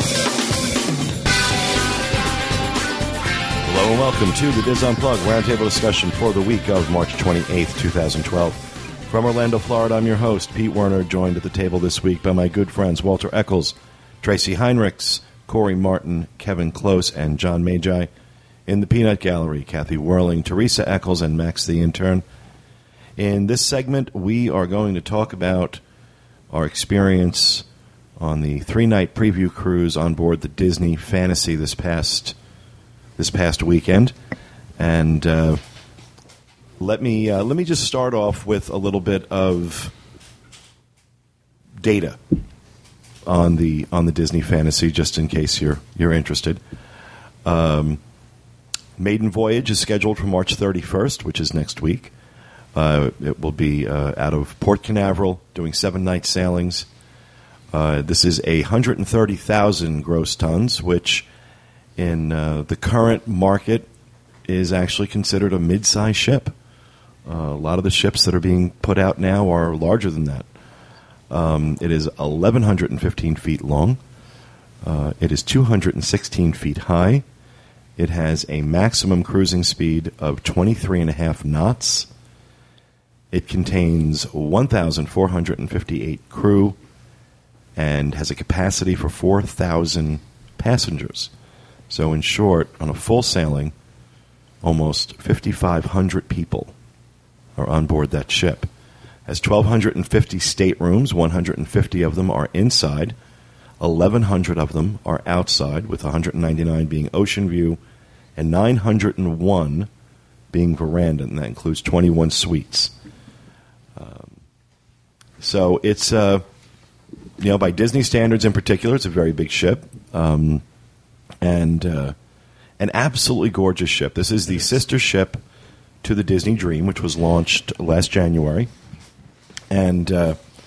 Hello and welcome to the Diz Unplugged roundtable discussion for the week of March 28th, 2012. From Orlando, Florida, I'm your host, Pete Werner, joined at the table this week by my good friends Walter Eccles, Tracy Heinrichs, Corey Martin, Kevin Close, and John Magi. In the Peanut Gallery, Kathy Whirling, Teresa Eccles, and Max the Intern. In this segment, we are going to talk about our experience on the three night preview cruise on board the Disney Fantasy this past this past weekend, and uh, let me uh, let me just start off with a little bit of data on the on the Disney Fantasy, just in case you're you're interested. Um, Maiden Voyage is scheduled for March 31st, which is next week. Uh, it will be uh, out of Port Canaveral, doing seven night sailings. Uh, this is a 130,000 gross tons, which in uh, the current market is actually considered a mid-sized ship. Uh, a lot of the ships that are being put out now are larger than that. Um, it is 1,115 feet long. Uh, it is 216 feet high. It has a maximum cruising speed of 23.5 knots. It contains 1,458 crew and has a capacity for 4,000 passengers. So, in short, on a full sailing, almost 5,500 people are on board that ship. Has 1,250 staterooms, 150 of them are inside, 1,100 of them are outside, with 199 being ocean view and 901 being veranda, and that includes 21 suites. Um, so it's, uh, you know, by Disney standards in particular, it's a very big ship. Um, and uh, an absolutely gorgeous ship. This is the sister ship to the Disney Dream, which was launched last January, and uh,